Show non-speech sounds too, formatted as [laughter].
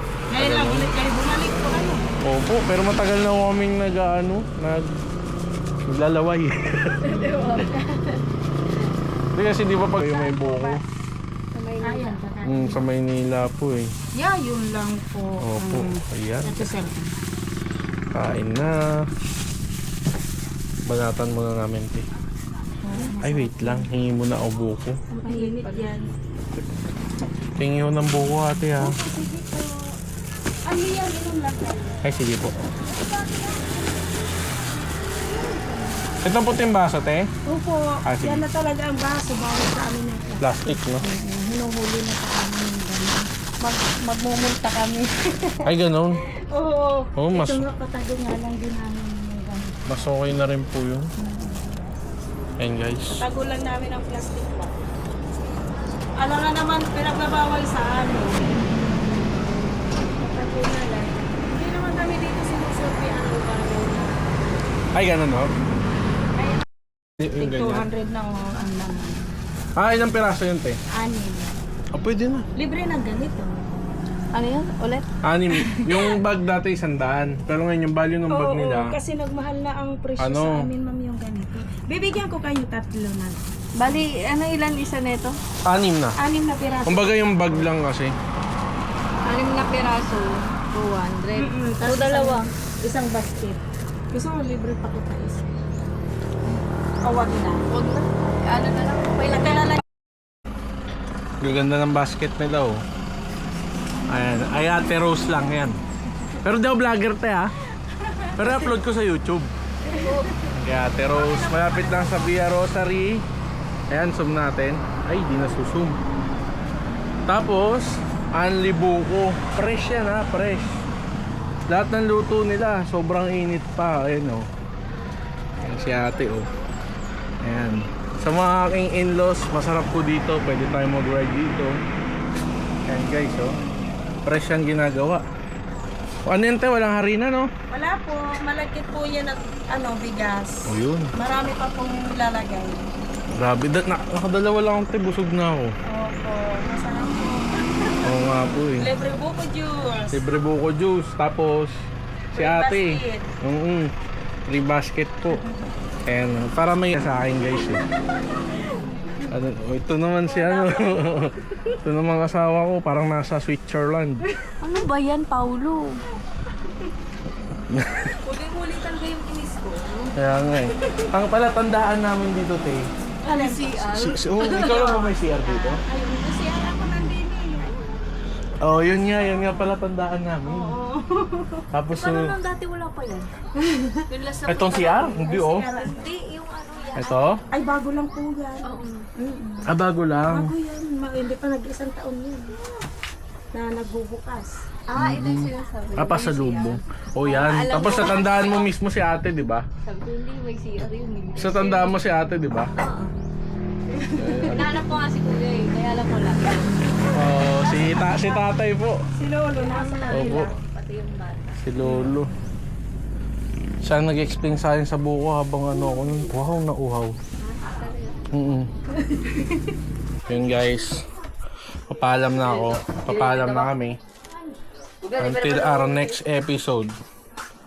Ngayon lang ulit kayo bumalik po ano. Opo, pero matagal na kaming nag ano, nag naglalaway. Hindi kasi di ba pag yung may buko, Ayan. mm, sa Maynila po eh. Yeah, yun lang po. Opo, ayan. Ito sir. Kain na. Banatan muna namin te. Ay wait lang, hingi mo na ako buko. Mainit yan. Hingi ko ng buko ate ha. Ano yan? Inom lang tayo. Ay sige po. Ito po yung baso te. Opo. Ah, sige. yan na talaga ang baso. Bawal sa amin yung Plastic no? hinuhuli na sa amin. Mag, magmumulta kami. Ay ganun. [laughs] Oo. Oh, mas Ito nga patago nga lang din namin mas okay na rin po yun. Ayan guys. Tago lang namin ang plastic ba. Alam nga naman, pinagbabawal sa amin. Tago na lang. Hindi naman kami dito sinusurvey ang lugar na. Ay ganun no? Y- Yung Tig ganyan. 200 na ang laman. Ah, ilang piraso yun te? Anim. Ah, pwede na. Libre na ganito. Ano yan? Ulit? Anim. yung bag dati isandaan. Pero ngayon yung value ng bag Oo, nila. kasi nagmahal na ang presyo Ano? sa amin, ma'am, yung ganito. Bibigyan ko kayo tatlo na. Bali, ano ilan isa neto? Anim na. Anim na piraso. Kumbaga yung bag lang kasi. Anim na piraso. 200. Mm-mm, O tapos dalawa. Isang, basket. Gusto mo libre pa kita isa. O wag na. Huwag na. Ano na lang. May Lagay na lang. Gaganda ng basket nila oh. Ayan. Ay ate Rose lang yan. Pero di ako vlogger te ha. Pero upload ko sa YouTube. Kaya ate Rose. Malapit lang sa Via Rosary. Ayan, zoom natin. Ay, di na susum. Tapos, Anli Buko. Fresh yan ha, fresh. Lahat ng luto nila, sobrang init pa. Ayan oh. Ayan si ate oh. Ayan. Sa mga aking in-laws, masarap po dito. Pwede tayo mag-ride dito. Ayan guys, oh. Fresh ang ginagawa. Ano yun, te? Walang harina, no? Wala po. Malagkit po yan at ano, bigas. O, yun. Marami pa pong lalagay. Grabe. Da- na- nakadalawa lang ako, te. Busog na ako. Opo. Masarap po. [laughs] Oo nga po, eh. Libre buko juice. Libre buko juice. Tapos, si Free ate. basket. Oo. Free basket po. [laughs] Ayan. Para may sa akin, guys, eh. Ano, oh, ito naman si ano. [laughs] ito naman asawa ko. Parang nasa Switzerland. Ano ba yan, Paulo? [laughs] Huli-huli talaga yung inis ko. Kaya nga eh. Ang pala tandaan namin dito, te. Ano si Si, si, oh, ikaw lang ba may CR dito? Ayun, kasi ako nandini eh. Oh, yun nga, yun nga pala tandaan namin. Tapos, Paano uh, nang dati wala pa yan? [laughs] Yung last na itong CR? Hindi, oh. Hindi. Ito? Ay, bago lang po yan. Ah, bago lang. Bago yan. Ma- Hindi pa nag-isang taon yan. Na nagbubukas. Ah, ito yung sinasabi. Ah, pasalubong. Oh, yan. Tapos sa tandaan mo mismo si ate, di ba? Sabi ko, hindi, may CR yun. Sa tandaan mo si ate, di ba? [laughs] Hinahanap ko nga si Kuya eh, kaya alam ko lang. Oh, si, ta si tatay po. Si Lolo, nasa Opo. Pati yung bata. Si Lolo. Siya ang nag-explain sa akin sa buko habang ano ako nun. Wow, nauhaw. Mm [laughs] Yun guys. Papalam na ako. Papalam na kami. Until our next episode.